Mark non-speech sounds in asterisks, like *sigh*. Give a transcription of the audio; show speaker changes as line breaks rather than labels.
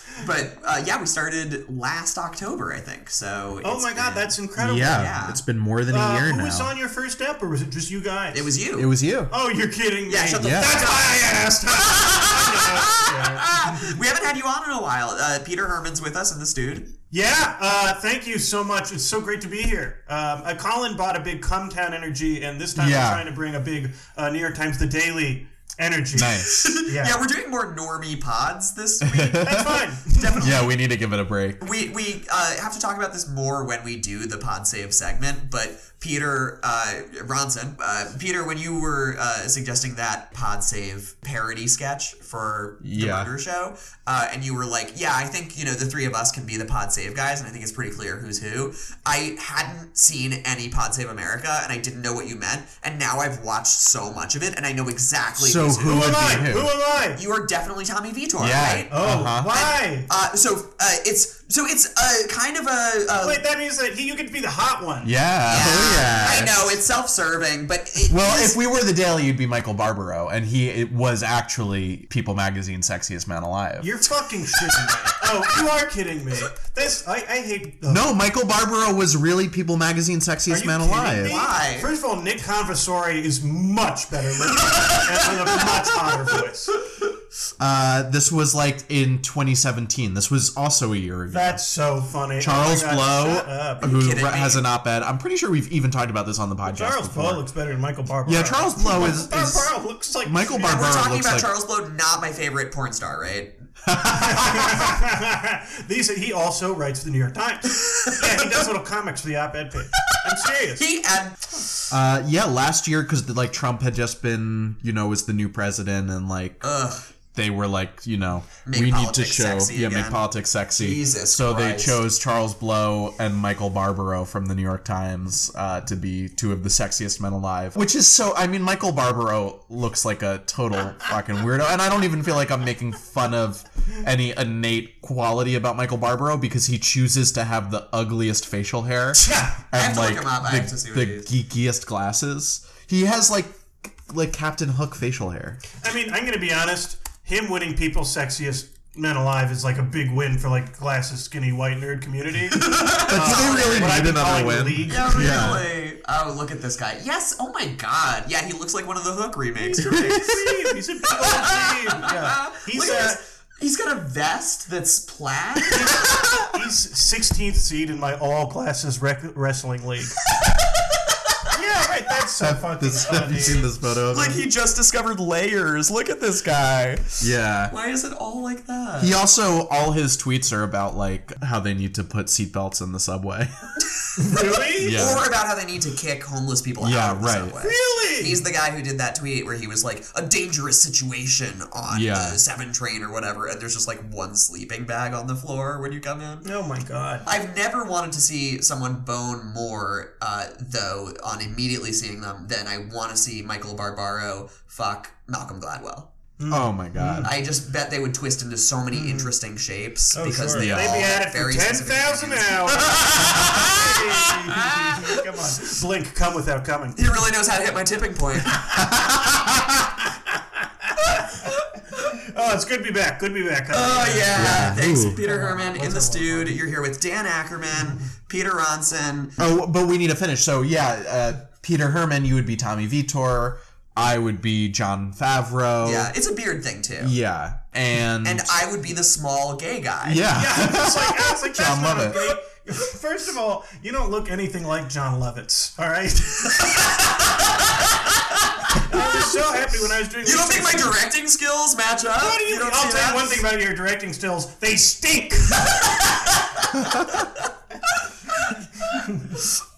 But uh, yeah, we started last October, I think. So.
oh
it's
my god,
been-
that's incredible.
Yeah.
Yeah.
It's been more than a
Uh,
year
who
now.
was on your first step, or was it just you guys?
It was you.
it was you.
Oh, you're kidding me.
Yeah, shut the
Yeah.
fuck
That's
up.
why I *laughs* asked.
*laughs* we haven't had you on in a while. Uh, Peter Herman's with us in this dude.
Yeah, uh, thank you so much. It's so great to be here. Um, uh, Colin bought a big Cumtown energy, and this time
Yeah.
I'm trying to bring a big uh, New York Times The Daily energy.
Nice.
*laughs* Yeah,
Yeah, we're doing more normie pods this week.
that's fine.
Definitely.
yeah, we need to give it a break.
We, we uh, have to talk about this more when we do the pod save segment, but Peter uh, Ronson, uh, Peter, when you were uh, suggesting that pod save parody sketch for the
Yeah.
murder show, uh, and you were like, "Yeah, I think you know the three of us can be the pod save guys," and I think it's pretty clear who's who. I hadn't seen any pod save America, and I didn't know what you meant, and now I've watched so much of it, and I know exactly
So
who's
who
Who
would
am I?
be
Who
who?
am I?
You are definitely Tommy Vitor,
Yeah. Uh-huh.
Oh,
right?
why?
Uh, so uh, it's So it's a kind of a, a
Wait, that means that he, you could be the hot one.
Yeah. Oh yeah.
I know it's self-serving, but it
Well,
is-
if we were the Daily, you'd be Michael Barbaro, and he it was actually People Magazine's sexiest man alive.
*laughs* You're fucking shitting me. Oh, you are kidding me. This I, I hate. uh,
no, Michael Barbaro was really People Magazine's
are
sexiest
you
man
kidding
alive.
me?
Why?
First of all, Nick Conversori is much better looking and with a much hotter voice.
Uh, this was like in 2017. This was also a year ago.
That's so funny.
Charles
Oh my God, shut up.
Blow, who
kidding me?
ra- has an op-ed. I'm pretty sure we've even talked about this on the podcast.
Charles
before.
Blow looks better than Michael Barbaro.
Yeah, Charles Blow is-
Michael
is-
Barbaro looks like
Michael
shit.
Barbaro-
we're talking
looks
about
like-
Charles Blow, not my favorite porn star, right?
These he also writes for the New York
*laughs*
Times. Yeah, he does little comics for the op-ed page. I'm serious.
He and
Uh, yeah, last year because like Trump had just been, you know, was the new president, and like they were like, you know,
Make
we need to
politics
show,
sexy
yeah, make
again.
politics sexy.
Jesus
so
Christ.
they chose Charles Blow and Michael Barbaro from the New York Times uh, to be two of the sexiest men alive, which is so. I mean, Michael Barbaro looks like a total
*laughs*
fucking weirdo, and I don't even feel like I'm making fun of any innate quality about Michael Barbaro because he chooses to have the ugliest
*laughs*
facial hair
I have
and
to
like
look him up. I
the,
have to see what
the
he is.
geekiest glasses. He has like like Captain Hook facial hair.
I mean, I'm going to be honest. Him winning people's sexiest men alive is like a big win for like glasses, skinny, white nerd
*laughs*
community. Uh,
*laughs* But do they really
What I've
need
been
another
calling the
win?
league.
Yeah, really. Oh, look at this guy. Yes. Oh my God. Yeah, he looks like one of the Hook remakes.
*laughs*
You're right.
Steve, He's a big old
*laughs*
Steve. Yeah.
Look
He's
at
uh,
this. He's got a vest that's
*laughs*
plaid.
he's 16th seed in my all glasses rec- wrestling
*laughs*
league. yeah, right. That's so fucking
This, have
funny.
you seen this photo? Of
like
him?
he just discovered layers. Look at this guy.
yeah.
Why is it all like that?
He also all his tweets are about like how they need to put seatbelts in the subway. *laughs*
Really?
Or about how they need to kick homeless people
Yeah,
out of the
right.
subway.
Really?
He's the guy who did that tweet where he was like, a dangerous situation on
Yeah.
the 7 train or whatever, and there's just like one sleeping bag on the floor when you come in.
oh my god.
I've never wanted to see someone bone more, uh, though, on immediately seeing them than I want to see Michael Barbaro fuck Malcolm Gladwell.
oh my god.
I just bet they would twist into so many interesting shapes because
Mm-hmm. Oh, sure.
they
They'd
all
be at it
have
for
very specific
10,000
opinions.
hours.
*laughs*
come on. Blink, come without coming.
He really knows how to hit my tipping
*laughs*
point.
Oh, it's good to be back. Good to be back.
Oh yeah. Thanks,
Ooh.
Peter Herman in the stewed. You're here with Dan Ackerman, Peter Ronson.
Oh, but we need to finish. So yeah, uh, Peter Herman, you would be Tommy Vitor. I would be John Favreau.
Yeah, it's a beard thing too.
Yeah. Oh. And,
And I would be the small gay guy.
yeah.
Yeah, it's
*laughs*
like, it's like that's
John
not
Lovett.
okay. First of all, you don't look anything like John Lovitz. All right. *laughs* I was so happy when I was doing.
You don't
research.
think my directing skills match up?
What do you?
don't
I'll
see
tell
that?
you one thing about your directing stills. They stink.
*laughs*
*laughs*